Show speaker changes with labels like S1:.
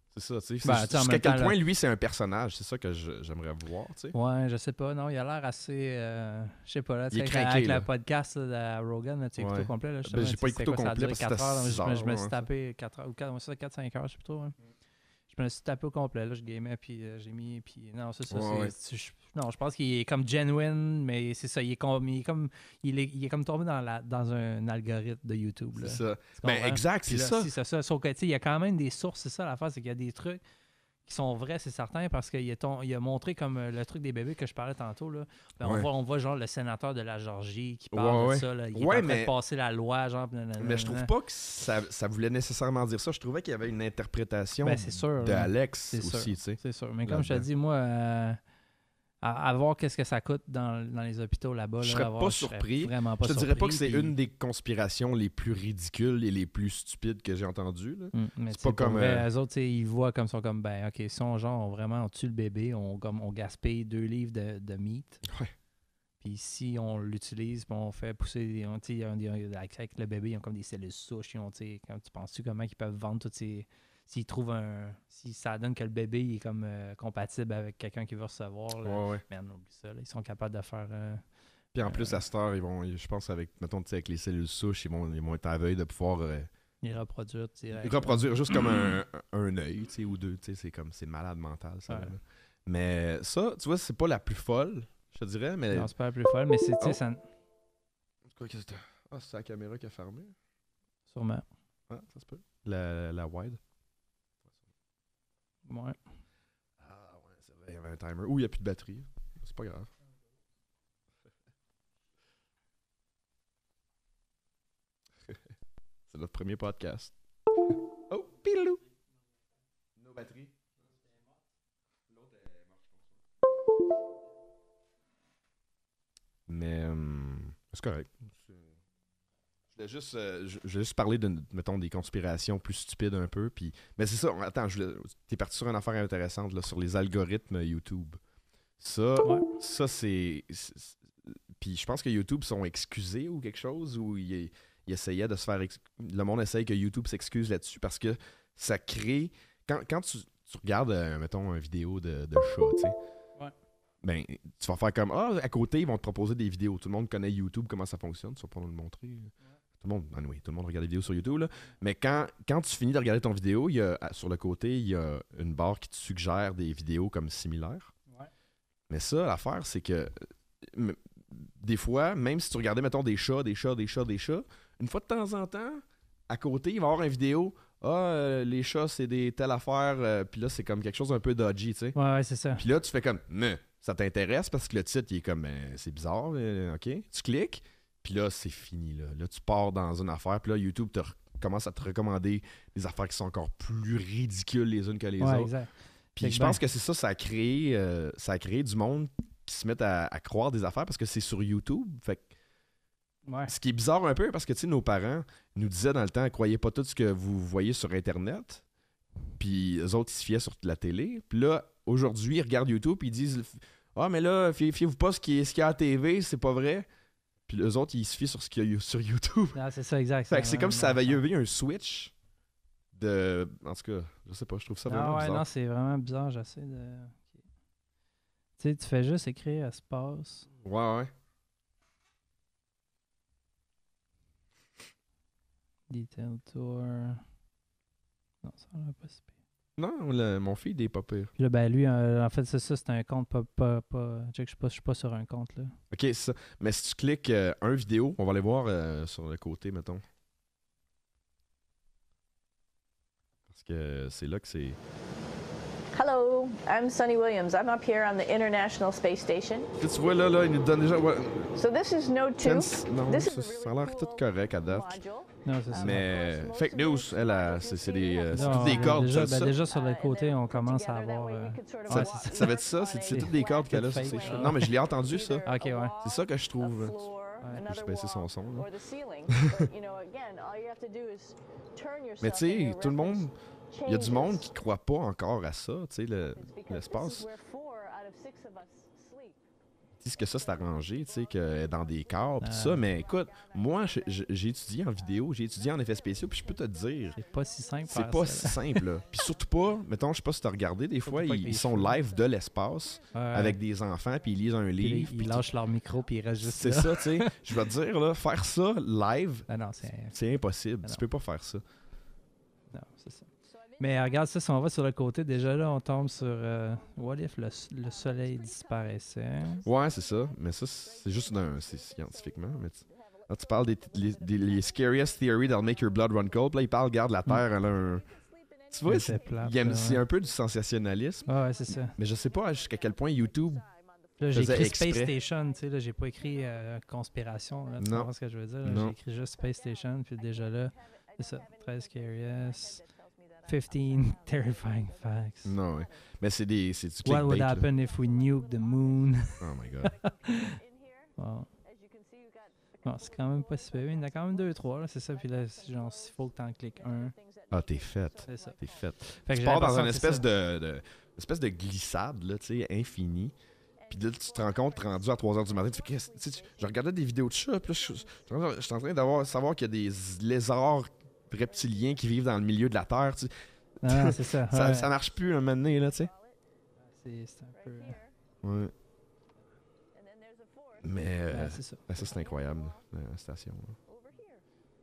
S1: C'est ça, tu sais.
S2: Ben,
S1: Jusqu'à quel point,
S2: là-
S1: lui, c'est un personnage. C'est ça que j'aimerais voir, tu sais.
S2: Ouais, je sais pas. Non, il a l'air assez. euh, je sais pas, là. tu
S1: Il est
S2: sais, avec,
S1: craqué,
S2: avec
S1: là.
S2: le podcast là, de Rogan, là, tu sais, écouté
S1: Ouais.
S2: au complet. Là,
S1: Ben, j'ai pas écouté au complet parce que
S2: Je me- suis
S1: ouais.
S2: tapé 4 heures ou 4, 4-5 heures, je sais hein. Je me suis tapé au complet. Là, je gamais, puis euh, j'ai mis. Puis non, c'est ça.
S1: Ouais,
S2: c'est-
S1: ouais.
S2: je- non, je pense qu'il est comme genuine, mais c'est ça. Il est comme. Il est comme, il est, il est comme tombé dans, la, dans un algorithme de YouTube. Là.
S1: C'est ça. Ben, exact, c'est ça.
S2: c'est ça. Sauf que, tu sais, il y a quand même des sources, c'est ça l'affaire, c'est qu'il y a des trucs qui sont vrais, c'est certain, parce qu'il a, il a montré comme euh, le truc des bébés que je parlais tantôt. Là. Ben,
S1: Ouais.
S2: on, voit, on voit genre le sénateur de la Georgie qui parle
S1: Ouais,
S2: de ça. Là. Il est en train
S1: mais-
S2: de passer la loi, genre.
S1: Mais je trouve pas que ça, ça voulait nécessairement dire ça. Je trouvais qu'il y avait une interprétation
S2: Ben, sûr.
S1: de. Alex aussi.
S2: C'est sûr. Mais comme je te
S1: Là-dedans.
S2: dis, moi, euh, à, à voir qu'est-ce que ça coûte dans, dans les hôpitaux là-bas.
S1: Je
S2: là,
S1: serais
S2: voir,
S1: pas
S2: je serais
S1: surpris.
S2: Vraiment pas
S1: je te dirais pas que c'est
S2: puis-
S1: une des conspirations les plus ridicules et les plus stupides que j'ai entendues.
S2: Mm, mais
S1: C'est pas comme, euh,
S2: Eux autres, ils voient comme sont comme ben ok, si on genre on vraiment on tue le bébé, on comme on gaspille deux livres de, de meat.
S1: Ouais.
S2: Puis si on l'utilise, on fait pousser on- avec le bébé, ils ont comme des cellules souches, ils ont, tu sais, comme tu penses-tu comment ils peuvent vendre toutes ces s'ils trouvent un si ça donne que le bébé il est comme euh, compatible avec quelqu'un qui veut recevoir là,
S1: Ouais, ouais.
S2: man, oublie ça, là, ils sont capables de faire euh,
S1: Puis en plus, à cette heure, ils vont, je pense, avec, mettons, tu sais, avec les cellules souches, ils vont, ils vont être veille de pouvoir euh,
S2: les reproduire direct,
S1: reproduire juste comme un, un œil, tu sais, ou deux. Tu sais, c'est comme, c'est malade mental, ça.
S2: Ouais.
S1: Mais ça, tu vois, c'est pas la plus folle, je te dirais, mais...
S2: Non, c'est pas la plus folle, mais c'est tu sais,
S1: Oh.
S2: ça
S1: Quoi, qu'est-ce que c'est? Ah, c'est la caméra qui a fermé.
S2: sûrement.
S1: Ah, ça se peut. La, la wide.
S2: Ouais.
S1: Ah ouais, c'est vrai, il y avait un timer. Ou il n'y a plus de batterie. C'est pas grave. c'est notre premier podcast. Oh, pilou! Nos batteries. L'autre est morte, Mais euh, c'est correct. Voulais juste, euh, je, je voulais juste parler de, mettons, des conspirations plus stupides un peu. Puis, mais c'est ça, attends, je voulais- t'es parti sur une affaire intéressante là, sur les algorithmes YouTube. Ça,
S2: Ouais.
S1: ça c'est. Puis je pense que YouTube sont excusés ou quelque chose, ou ils essayaient de se faire. ex- Le monde essaye que YouTube s'excuse là-dessus parce que ça crée. Quand, quand tu, tu regardes, euh, mettons, une vidéo de, de chat, tu sais. Ben, tu vas faire comme Ah, à côté, ils vont te proposer des vidéos. Tout le monde connaît YouTube, comment ça fonctionne. Tu vas pas nous le montrer. Tout le monde, anyway, tout le monde regarde des vidéos sur YouTube. Là. Mais quand, quand tu finis de regarder ton vidéo, il y a, à- sur le côté, il y a une barre qui te suggère des vidéos comme similaires.
S2: Ouais.
S1: Mais ça, l'affaire, c'est que des fois, même si tu regardais, mettons, des chats, des chats, des chats, des chats, une fois de temps en temps, à côté, il va y avoir une vidéo. Ah, euh, les chats, c'est des telles affaires. euh, Puis là, c'est comme quelque chose un peu dodgy, tu sais.
S2: Ouais, ouais, c'est ça.
S1: Puis là, tu fais comme, mais ça t'intéresse parce que le titre, il est comme, Ben, c'est bizarre, euh, ok. Tu cliques, puis là, c'est fini. Là. là, tu pars dans une affaire, puis là, YouTube te commence à te recommander des affaires qui sont encore plus ridicules les unes que les
S2: ouais,
S1: autres.
S2: exact.
S1: Puis je pense
S2: ben-
S1: que c'est ça, ça a créé, euh, ça a créé du monde qui se met à, à croire des affaires parce que c'est sur YouTube. Fait que
S2: Ouais.
S1: ce qui est bizarre un peu parce que tu sais, nos parents nous disaient dans le temps, croyez pas tout ce que vous voyez sur Internet. Puis eux autres, ils se fiaient sur la télé. Puis là, aujourd'hui, ils regardent YouTube puis ils disent Ah, mais là, fiez- fiez-vous pas ce qui est, ce qu'il y a à la TV, c'est pas vrai. Puis eux autres, ils se fient sur ce qu'il y a sur YouTube.
S2: Ah, c'est ça, exact.
S1: Fait que c'est comme si ça avait eu un switch de. En tout cas, je sais pas, je trouve ça vraiment
S2: Ah ouais,
S1: bizarre.
S2: non, c'est vraiment bizarre, j'essaie de... Tu sais, tu fais juste écrire espace.
S1: Ouais, ouais.
S2: Detail tour. Non, ça n'a pas si pire.
S1: Non, le- mon feed est pas pire.
S2: Là, ben lui, euh, en fait, c'est ça, c'est un compte pas. pas, pas... Je suis pas, je suis pas sur un compte là.
S1: Ok, c'est ça. Mais si tu cliques euh, un vidéo, on va aller voir euh, sur le côté, mettons. Parce que c'est là que c'est.
S3: Hello, I'm Sunny Williams. I'm up here on the International Space Station.
S1: Tu vois là, là, il nous donne déjà. ouais,
S3: So this is Node 2.
S1: Sense- non,
S3: This is
S1: ça,
S3: a
S1: ça a l'air tout correct à date.
S2: Non, c'est ça.
S1: Mais fake news, elle, a- c'est c'est des, euh, c'est
S2: Non,
S1: toutes des
S2: ben,
S1: cordes.
S2: Déjà, ben, déjà sur le côté, on commence à avoir. euh,
S1: Ça,
S3: walk
S1: ça va être ça, c'est c'est toutes des cordes qu'elle a sur ses cheveux. Non, mais je l'ai entendu ça.
S2: Ok, ouais.
S1: C'est ça que je trouve.
S2: Ouais.
S1: vais baisser son son, là. Mais tu sais, tout le monde, il y a du monde qui croit pas encore à ça, tu sais, l'espace.
S3: sleep.
S1: disent que ça, c'est arrangé, tu sais, que dans des corps, pis tout
S2: Ah.
S1: ça. Mais écoute, moi, j'ai étudié en vidéo, j'ai étudié en effets spéciaux, puis je peux te dire,
S2: C'est pas si simple.
S1: c'est pas si simple, là. Puis surtout pas, mettons, je sais pas si t'as regardé, des fois, ils, ils sont live de l'espace avec des enfants, puis ils lisent un livre.
S2: ils
S1: puis
S2: lâchent leur micro puis ils restent
S1: C'est ça, tu sais. Je vais te dire, là, faire ça live,
S2: c'est
S1: impossible.
S2: Ah
S1: Tu peux pas faire ça.
S2: non, c'est ça. Mais euh, regarde ça, si on va sur le côté, déjà là, on tombe sur euh, What if le, soleil disparaissait?
S1: Ouais, c'est ça. Mais ça, c'est juste. C'est scientifiquement. Mais tu, là, tu parles des, les, des- les scariest theories that'll make your blood run cold. Là, il parle, regarde, la Terre, elle a un. Tu vois, c'est
S2: ouais.
S1: un peu du sensationnalisme.
S2: Ouais, ouais, c'est ça.
S1: Mais je sais pas jusqu'à quel point YouTube.
S2: Là, j'ai écrit Space. Station, tu sais, là, j'ai pas écrit euh, conspiration, là, tu
S1: Non.
S2: ce que je veux dire? J'ai écrit juste Space Station, puis déjà là, c'est ça, 13 scariest, 15 terrifying facts.
S1: Non, ouais. Mais c'est des. C'est du
S2: What would
S1: là.
S2: happen if we nuke the moon?
S1: Oh my god.
S2: Bon. Bon, c'est quand même pas si. Il y en a quand même deux, trois, c'est ça. Puis là, genre, s'il faut que t'en cliques un,
S1: Ah, t'es faite.
S2: c'est ça.
S1: T'es faite.
S2: Fait
S1: tu pars dans une espèce de, de- espèce de glissade, là, tu sais, infinie. Puis là, tu te rends compte, rendu à 3h du matin, tu fais, Qu'est-ce- tu sais, tu- je regardais des vidéos de chats, puis là, je, je- je suis en train d'avoir savoir qu'il y a des lézards reptiliens qui vivent dans le milieu de la Terre. tu.
S2: Ah, c'est ça.
S1: Ça,
S2: ouais.
S1: ça marche plus un moment donné, là, tu sais.
S2: C'est un peu.
S1: Ouais. Mais euh,
S2: ouais, c'est ça.
S1: c'est incroyable, la station. là.